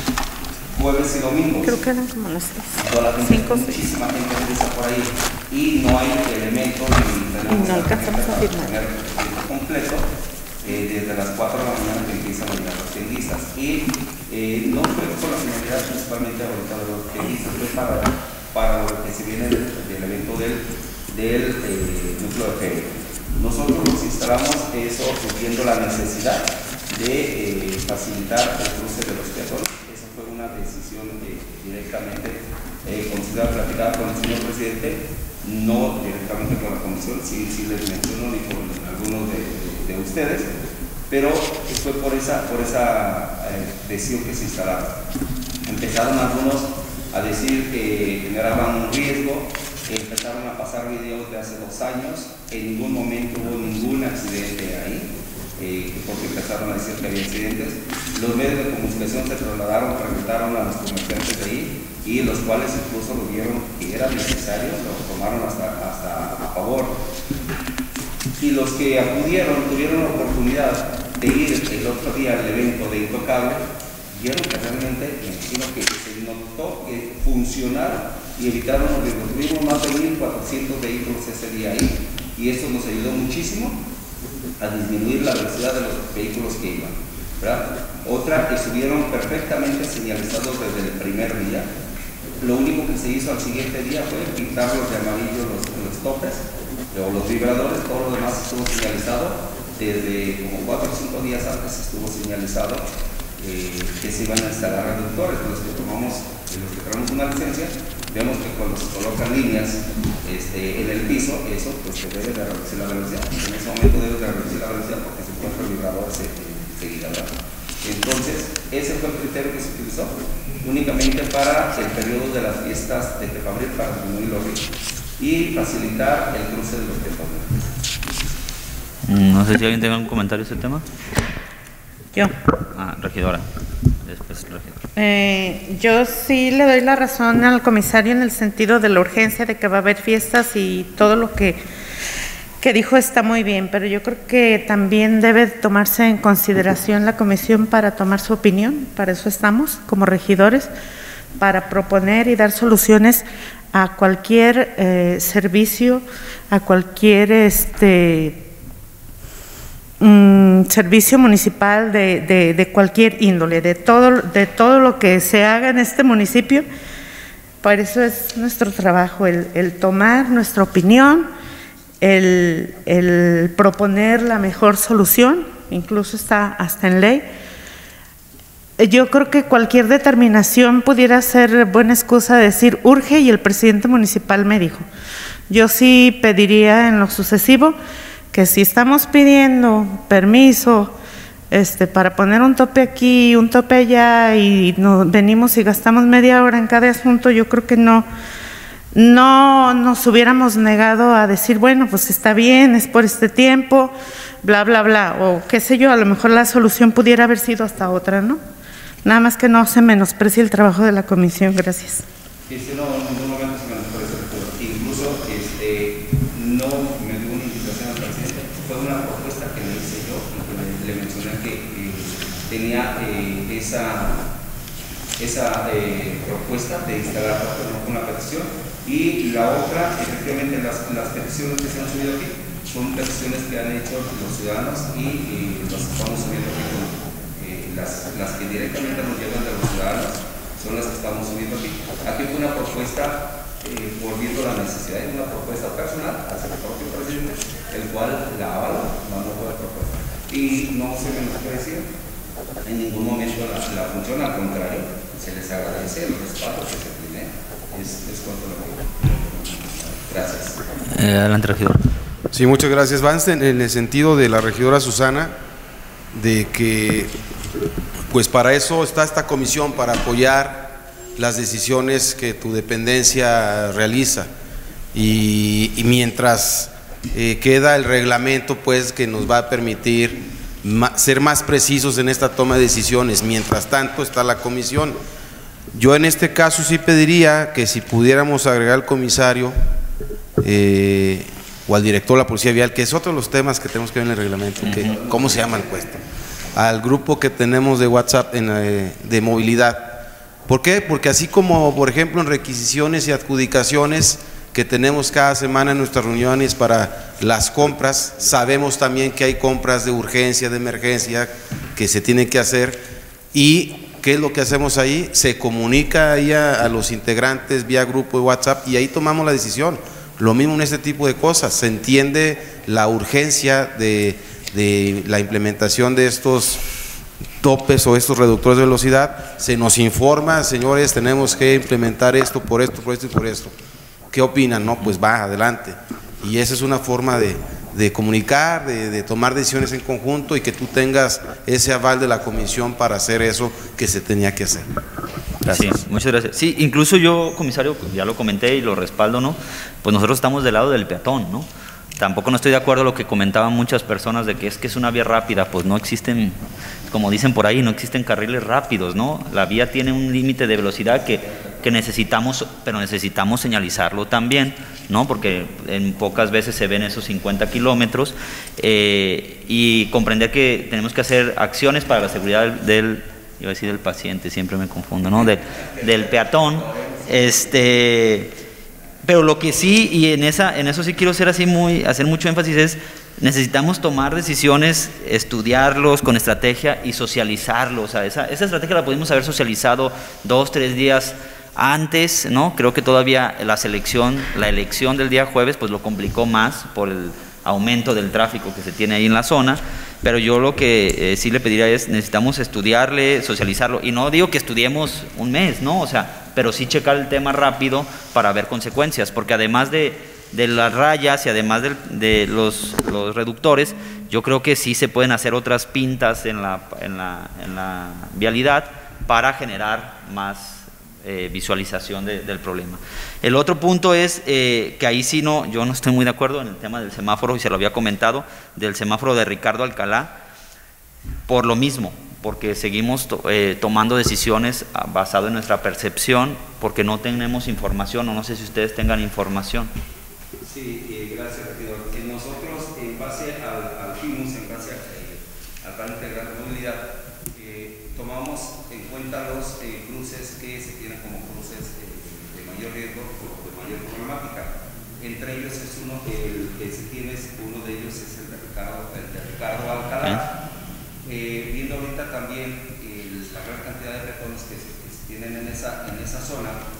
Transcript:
jueves y domingos. Creo que eran como las seis. La gente, Cinco, muchísima seis. gente empieza por ahí y no hay elementos ni no alcanzamos a firmar. completo eh, desde las 4 de la mañana que empiezan a las 100 y eh, no fue con la finalidad principalmente de vistas, fue para, para, lo que se viene del, evento del, del eh, núcleo de feria. Nosotros nos instalamos eso subiendo la necesidad de eh, facilitar el cruce de los peatones. Esa fue una decisión directamente considerada, platicada con el señor presidente, no directamente con la comisión, sí, sí les menciono ni con algunos de ustedes, pero fue por esa, por esa eh, decisión que se instalaron. Empezaron algunos a decir que generaban un riesgo, empezaron a pasar videos de hace dos años, en ningún momento hubo ningún accidente ahí, eh, porque empezaron a decir que había accidentes. Los medios de comunicación se trasladaron, preguntaron a los comerciantes de ahí y los cuales incluso lo vieron que era necesario, lo tomaron hasta, hasta a favor. Y los que acudieron, tuvieron la oportunidad de ir el otro día al evento de Intocable, vieron que realmente, me imagino que se notó que funcionaron y evitaron los riesgos. Más de 1.400 vehículos ese día ahí y esto nos ayudó muchísimo a disminuir la velocidad de los vehículos que iban. Otra, estuvieron perfectamente señalizados desde el primer día. Lo único que se hizo al siguiente día fue pintarlos de amarillo los, los topes o los vibradores, todo lo demás estuvo señalizado. Desde como cuatro o cinco días antes estuvo señalizado eh, que se iban a instalar reductores. Los que tomamos, eh, los que tenemos una licencia, vemos que cuando se colocan líneas este, en el piso, eso pues se debe de reducir la velocidad. En ese momento debe de reducir la velocidad porque se encuentra el vibrador se, seguida. Entonces, ese fue el criterio que se utilizó únicamente para el periodo de las fiestas de Tepabril para disminuir los y facilitar el cruce de los Tepabril. No sé si alguien tiene algún comentario a ese tema. Yo. Ah, regidora. Después, regidora. Eh, yo sí le doy la razón al comisario en el sentido de la urgencia de que va a haber fiestas y todo lo que, que dijo está muy bien, pero yo creo que también debe tomarse en consideración la comisión para tomar su opinión, para eso estamos como regidores, para proponer y dar soluciones a cualquier eh, servicio, a cualquier este mm, servicio municipal de, de- de cualquier índole, de todo, de todo lo que se haga en este municipio. Por eso es nuestro trabajo, el, el tomar nuestra opinión, el, el proponer la mejor solución, incluso está hasta en ley. Yo creo que cualquier determinación pudiera ser buena excusa de decir urge y el presidente municipal me dijo. Yo sí pediría en lo sucesivo que si estamos pidiendo permiso este, para poner un tope aquí, un tope allá y nos venimos y gastamos media hora en cada asunto, yo creo que no, no nos hubiéramos negado a decir, bueno, pues está bien, es por este tiempo, bla, bla, bla, o qué sé yo, a lo mejor la solución pudiera haber sido hasta otra, ¿no? Nada más que no se menosprecie el trabajo de la comisión, gracias. Sí, sí, no, en ningún momento se me ocurre ese recuerdo. Incluso este, no me dio una invitación al presidente, una propuesta que le hice yo y que le, le mencioné que eh, tenía eh, esa, esa eh, propuesta de instalar una petición y la otra, efectivamente, las, las peticiones que se han subido aquí son peticiones que han hecho los ciudadanos y, eh, las estamos subiendo aquí con eh, las, las que directamente nos llegan de los ciudadanos son las que estamos subiendo aquí. Aquí fue una propuesta, eh, volviendo a la necesidad, una propuesta personal hacia el propio presidente, el cual la avaló, mandó por la propuesta. Y no se menosprecia en ningún momento la, la función, al contrario, se les agradece el respaldo que se tiene. Es, es cuanto lo que. Gracias. Eh, adelante, regidor. Sí, muchas gracias. Va en en el sentido de la regidora Susana, de que, pues para eso está esta comisión, para apoyar las decisiones que tu dependencia realiza. Y, y mientras eh, queda el reglamento, pues, que nos va a permitir ser más precisos en esta toma de decisiones. Mientras tanto, está la comisión. Yo en este caso sí pediría que si pudiéramos agregar al comisario eh, o al director de la Policía Vial, que es otro de los temas que tenemos que ver en el reglamento, que, ¿cómo se llama el puesto? Al grupo que tenemos de WhatsApp en, eh, de movilidad. ¿Por qué? Porque así como, por ejemplo, en requisiciones y adjudicaciones que tenemos cada semana en nuestras reuniones para las compras, sabemos también que hay compras de urgencia, de emergencia, que se tienen que hacer y ¿qué es lo que hacemos ahí? Se comunica ahí a, los integrantes vía grupo de WhatsApp y ahí tomamos la decisión. Lo mismo en este tipo de cosas, se entiende la urgencia de la implementación de estos topes o estos reductores de velocidad, se nos informa, señores, tenemos que implementar esto por esto, por esto y por esto. ¿Qué opinan? No, pues va, adelante. Y esa es una forma de, de comunicar, de, de tomar decisiones en conjunto y que tú tengas ese aval de la comisión para hacer eso que se tenía que hacer. Gracias. Sí, muchas gracias. Sí, incluso yo, comisario, ya lo comenté y lo respaldo, ¿no? Pues nosotros estamos del lado del peatón, ¿no? Tampoco no estoy de acuerdo con lo que comentaban muchas personas de que es que es una vía rápida, pues no existen, como dicen por ahí, no existen carriles rápidos, ¿no? La vía tiene un límite de velocidad que, que necesitamos, pero necesitamos señalizarlo también, ¿no? Porque en pocas veces se ven esos 50 kilómetros eh, y comprender que tenemos que hacer acciones para la seguridad del, del- iba a decir del paciente, siempre me confundo, ¿no? Del, del peatón, este, pero lo que sí, y en, esa, en eso sí quiero ser así muy, hacer mucho énfasis es, necesitamos tomar decisiones, estudiarlos con estrategia y socializarlos. O sea, esa, esa estrategia la pudimos haber socializado dos, tres días antes, ¿no? Creo que todavía la selección, la elección del día jueves, pues lo complicó más por el aumento del tráfico que se tiene ahí en la zona, pero yo lo que eh, sí le pediría es, necesitamos estudiarle, socializarlo, y no digo que estudiemos un mes, ¿no? O sea, pero sí checar el tema rápido para ver consecuencias, porque además de, de las rayas y además del- de, los, los reductores, yo creo que sí se pueden hacer otras pintas en la, en la, en la vialidad para generar más eh, visualización de- del problema. El otro punto es eh, que ahí sí no, yo no estoy muy de acuerdo en el tema del semáforo, y se lo había comentado, del semáforo de Ricardo Alcalá, por lo mismo, porque seguimos to- eh, tomando decisiones ah, basado en nuestra percepción, porque no tenemos información, o no sé si ustedes tengan información. Sí, eh, gracias, regidor. Eh, nosotros, en base al, al FIMUS, en base a, eh, al Plan Integral de Movilidad, eh, tomamos en cuenta los eh, cruces que se tienen como cruces eh, de mayor riesgo o de mayor problemática. Entre ellos es uno que, el que se tiene, es- uno de ellos es el de Ricardo, el de Ricardo Alcalá. Eh, viendo ahorita también el- la gran cantidad de peatones que se, que se tienen en esa, en esa zona,